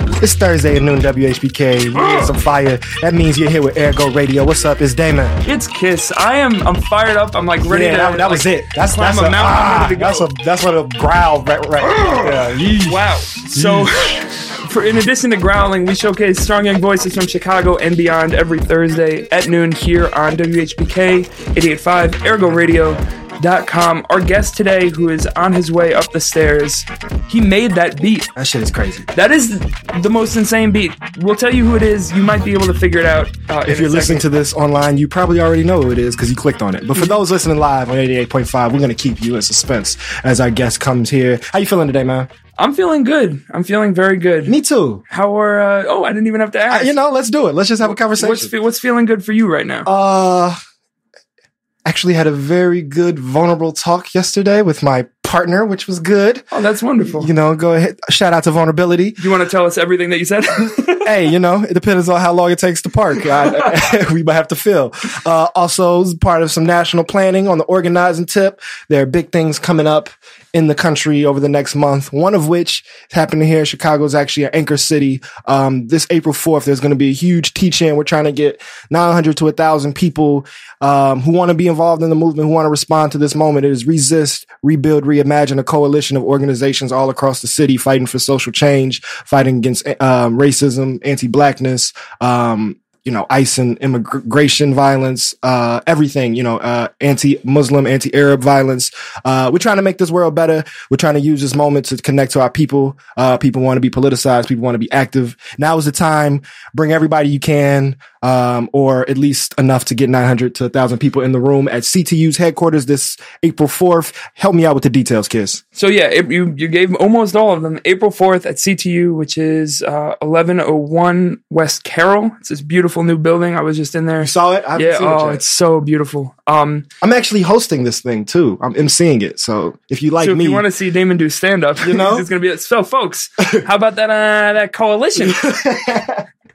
It's Thursday at noon, WHPK. You hear some fire. That means you're here with Ergo Radio. What's up? It's Damon. It's Kiss. I am. I'm fired up. I'm like ready yeah, to. that, that was like, it. That's that's a mountain. Ah, ready to go. That's a that's what a growl right right. yeah, yeesh. Wow. So, for in addition to growling, we showcase strong young voices from Chicago and beyond every Thursday at noon here on WHPK 885 Ergo Radio. Dot com. Our guest today, who is on his way up the stairs, he made that beat. That shit is crazy. That is the most insane beat. We'll tell you who it is. You might be able to figure it out. Uh, If you're listening to this online, you probably already know who it is because you clicked on it. But for those listening live on 88.5, we're gonna keep you in suspense as our guest comes here. How you feeling today, man? I'm feeling good. I'm feeling very good. Me too. How are? Uh, oh, I didn't even have to Uh, ask. you know, let's do it. Let's just have a conversation. what's what's feeling good for you right now? Uh, actually had a very good vulnerable talk yesterday with my partner, which was good. oh, that's wonderful. You know, go ahead. Shout out to vulnerability. You want to tell us everything that you said? hey, you know, it depends on how long it takes to park. I, we might have to fill. Uh, also, part of some national planning on the organizing tip, there are big things coming up in the country over the next month. One of which is happening here Chicago is actually an anchor city. Um, this April 4th, there's going to be a huge teach-in. We're trying to get 900 to 1,000 people, um, who want to be involved in the movement, who want to respond to this moment. It is resist, rebuild, reimagine a coalition of organizations all across the city fighting for social change, fighting against, um, racism, anti-blackness, um, you know, ICE and immigration violence, uh, everything, you know, uh, anti-Muslim, anti-Arab violence. Uh, we're trying to make this world better. We're trying to use this moment to connect to our people. Uh, people want to be politicized. People want to be active. Now is the time. Bring everybody you can, um, or at least enough to get 900 to 1,000 people in the room at CTU's headquarters this April 4th. Help me out with the details, Kiss. so yeah, it, you you gave almost all of them. April fourth at CTU, which is uh, eleven oh one West Carroll. It's this beautiful new building. I was just in there. You saw it? Yeah. seen it Oh, yet. it's so beautiful. Um, I'm actually hosting this thing too. I'm emceeing it. So if you like so if me, you want to see Damon do stand up, You know? it's gonna be so. Folks, how about that? Uh, that coalition.